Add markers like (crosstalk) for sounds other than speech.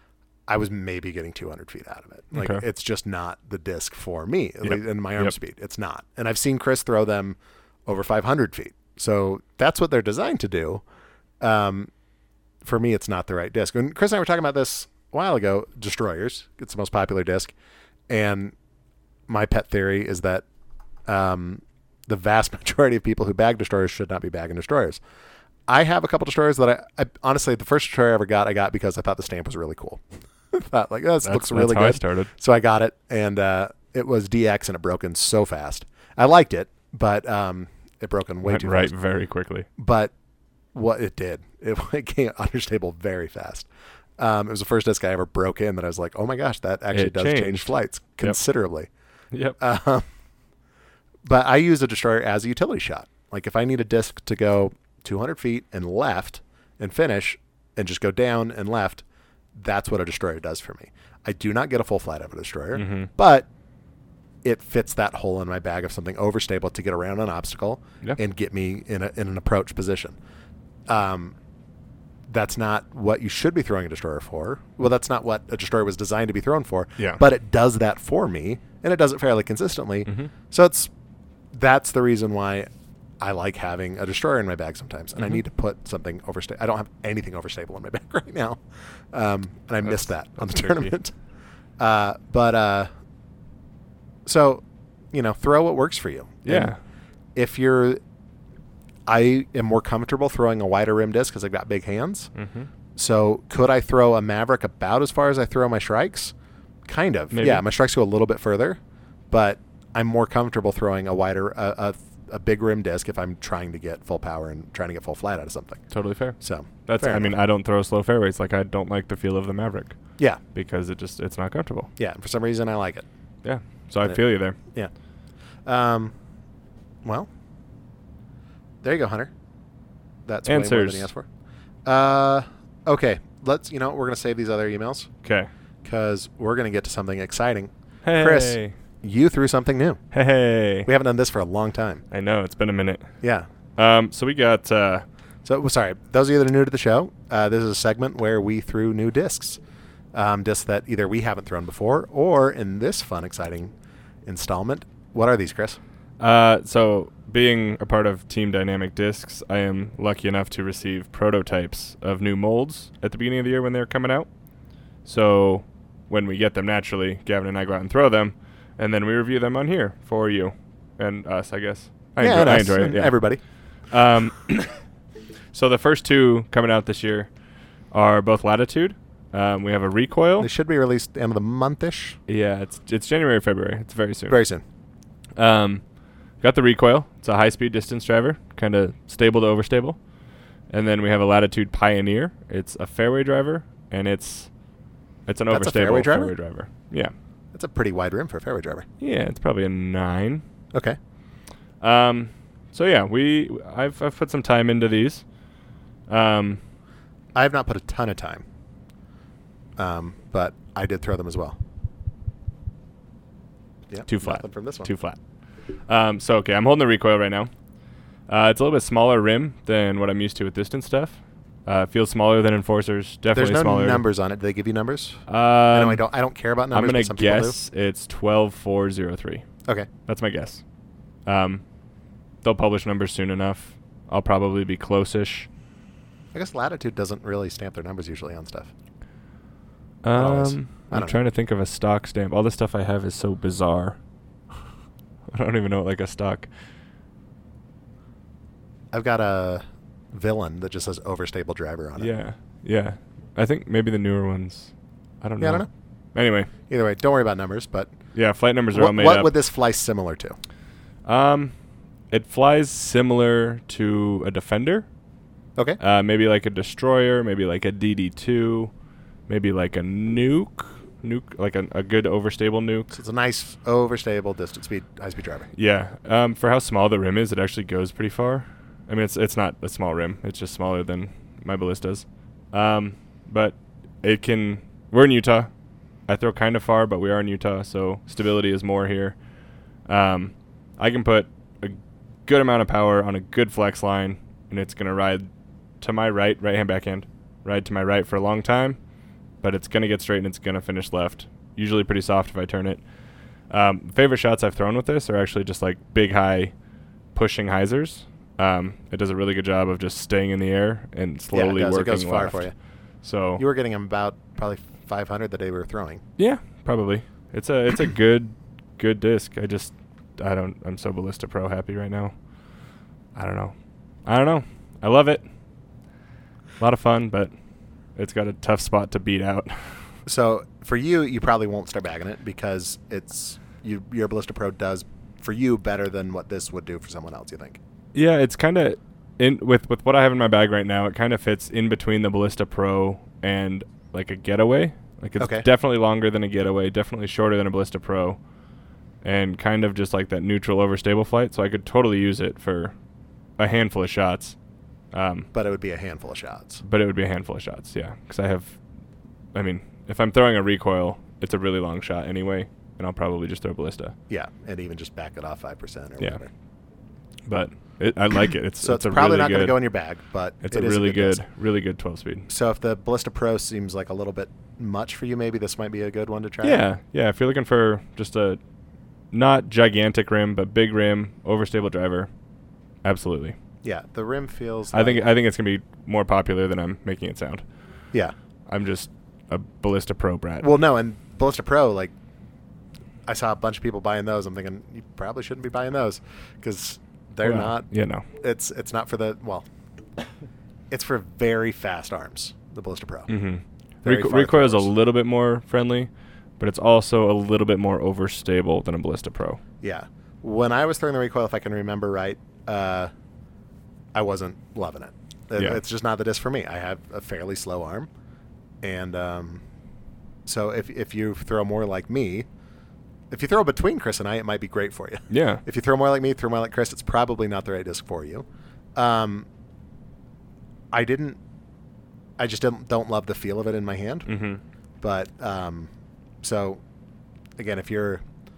I was maybe getting 200 feet out of it. Like Okay. it's just not the disc for me at Yep. least in my arm Yep. speed. It's not. And I've seen Chris throw them over 500 feet. So that's what they're designed to do. Um, for me, it's not the right disc. And Chris and I were talking about this a while ago. Destroyers, it's the most popular disc, and my pet theory is that um, the vast (laughs) majority of people who bag destroyers should not be bagging destroyers. I have a couple destroyers that I, I honestly the first destroyer I ever got I got because I thought the stamp was really cool. (laughs) I thought like "Oh, this That's, looks really that's how I good, started. so I got it, and uh, it was DX and it broke in so fast. I liked it, but um, it broke in way Went too right fast very quickly. but what it did, (laughs) it, it came (laughs) understable very fast. Um, it was the first disc I ever broke in that I was like, oh my gosh, that actually It does change changed. flights considerably. Yep. (laughs) Um, but I use a destroyer as a utility shot. Like if I need a disc to go 200 feet and left and finish and just go down and left, that's what a destroyer does for me. I do not get a full flight out of a destroyer, Mhm. but it fits that hole in my bag of something overstable to get around an obstacle Yeah. and get me in, a, in an approach position. Um, that's not what you should be throwing a destroyer for. Well, that's not what a destroyer was designed to be thrown for. Yeah. But it does that for me, and it does it fairly consistently. Mhm. So it's that's the reason why I like having a destroyer in my bag sometimes, and Mhm. I need to put something overstable. I don't have anything overstable in my (laughs) bag right now, um, and I missed that That's- on the that's tricky. tournament. (laughs) Uh, but uh, so you know, throw what works for you. And Yeah. if you're, I am more comfortable throwing a wider rim disc because I've got big hands. Mm-hmm. So could I throw a Maverick about as far as I throw my Shrikes? Kind of. Maybe. Yeah, my Shrikes go a little bit further, but I'm more comfortable throwing a wider, a, a, a big rim disc if I'm trying to get full power and trying to get full flight out of something. Totally fair. So That's fair I mean, enough. I don't throw slow fairways. Like I don't like the feel of the Maverick yeah, because it just it's not comfortable. yeah. For some reason, I like it. Yeah. So I Yeah. feel you there. Yeah. Um. Well, there you go, Hunter. That's way more Answers. than he asked for. Uh. Okay. Let's. You know, what, we're gonna save these other emails Okay. because we're gonna get to something exciting. Hey. Chris, you threw something new. Hey. We haven't done this for a long time. I know it's been a minute. Yeah. Um. So we got. Uh, So well, sorry, those of you that are new to the show, uh, this is a segment where we threw new discs, um, discs that either we haven't thrown before or in this fun, exciting installment. What are these, Chris? Uh, so, being a part of Team Dynamic Discs, I am lucky enough to receive prototypes of new molds at the beginning of the year when they're coming out. So, when we get them naturally, Gavin and I go out and throw them, and then we review them on here for you and us, I guess. I Yeah, enjoy, I us enjoy it. and Yeah. Everybody. Um, so, the first two coming out this year are both Latitude. Um, we have a recoil. (coughs) They should be released end of the monthish, yeah, it's it's January, February. It's very soon. very soon. Um, got the recoil. It's a high-speed distance driver, kind of stable to overstable. And then we have a Latitude Pioneer. It's a fairway driver, and it's it's an That's a overstable fairway driver? Yeah, That's a pretty wide rim for a fairway driver. yeah, it's probably a nine. Okay. Um, so yeah, we I've I've put some time into these. Um, I have not put a ton of time, um, but I did throw them as well. Yeah, too flat nothing from this one. Too flat. Um, so okay, I'm holding the recoil right now. Uh, it's a little bit smaller rim than what I'm used to with distance stuff. Uh, feels smaller than enforcers. Definitely There's no smaller. numbers on it. Do they give you numbers? Um, I know I don't. I don't care about I'm numbers. gonna but some people do. guess it's twelve four zero three. Okay. That's my guess. Um, they'll publish numbers soon enough. I'll probably be close-ish. I guess latitude doesn't really stamp their numbers usually on stuff. Not always. Um, I I'm don't trying know. to think of a stock stamp. All the stuff (laughs) I have is so bizarre. I don't even know what, like a stock I've got a villain that just says overstable driver on it. Yeah, yeah. I think maybe the newer ones. I don't know. Yeah, I don't Anyway, Either way, don't worry about numbers, but yeah, flight numbers are all what, made what up. would this fly similar to? um, it flies similar to a Defender, Okay. uh, maybe like a destroyer, maybe like a DD two, maybe like a nuke, nuke like a, a good overstable So nuke. it's a nice overstable distance speed high speed driver. Yeah. Um, for how small the rim is, it actually goes pretty far. I mean, it's it's not a small rim. It's just smaller than my ballistas. Um, but it can. We're in Utah. I throw kind of far, but we are in Utah, so stability is more here. Um, I can put a good amount of power on a good flex line, and it's gonna ride to my right, right hand backhand, ride to my right for a long time, but it's gonna get straight and it's gonna finish left. Usually pretty soft if I turn it. Um, favorite shots I've thrown with this are actually just like big high, pushing hyzers. Um, it does a really good job of just staying in the air and slowly yeah, it does. working it goes far left. for you. So You were getting 'em about probably 500 the day we were throwing. yeah, probably. It's a it's a good good disc. I just I don't I'm so Ballista Pro happy right now. I don't know. I don't know. I love it. A lot of fun, but it's got a tough spot to beat out. So for you, you probably won't start bagging it because it's you, your Ballista Pro does for you better than what this would do for someone else. You think? yeah, it's kind of in with with what I have in my bag right now. It kind of fits in between the Ballista Pro and like a getaway. Like it's Okay. definitely longer than a getaway, definitely shorter than a Ballista Pro, and kind of just like that neutral overstable flight. So I could totally use it for a handful of shots. Um, But it would be a handful of shots. but it would be a handful of shots, yeah. Because I have, I mean, if I'm throwing a recoil, it's a really long shot anyway, and I'll probably just throw ballista. Yeah, and even just back it off five percent or Yeah. whatever. But it, I like it. It's So it's, it's, a really probably not good, going to go in your bag, but It's it a is really good, disc. really good 12 speed. So if the Ballista Pro seems like a little bit much for you, maybe this might be a good one to try. Yeah, yeah. If you're looking for just a not gigantic rim, but big rim, overstable driver, absolutely. yeah. The rim feels. I think like- I think it's gonna be more popular than I'm making it sound. yeah. I'm just a ballista pro brat. Well, no, and Ballista Pro, like, I saw a bunch of people buying those. I'm thinking you probably shouldn't be buying those because they're Well, not. Yeah, no. It's it's not for the well. It's for very fast arms. The Ballista Pro. Mm-hmm. Very Reco- far recoil is a throwers. little bit more friendly, but it's also a little bit more overstable than a Ballista Pro. Yeah. When I was throwing the recoil, if I can remember right, uh, I wasn't loving it. It- Yeah. It's just not the disc for me. I have a fairly slow arm, and um, so if if you throw more like me, if you throw between Chris and I, it might be great for you. Yeah. If you throw more like me, throw more like Chris, it's probably not the right disc for you. Um, I didn't. I just didn't don't love the feel of it in my hand. Mm-hmm. But um, so again, if you're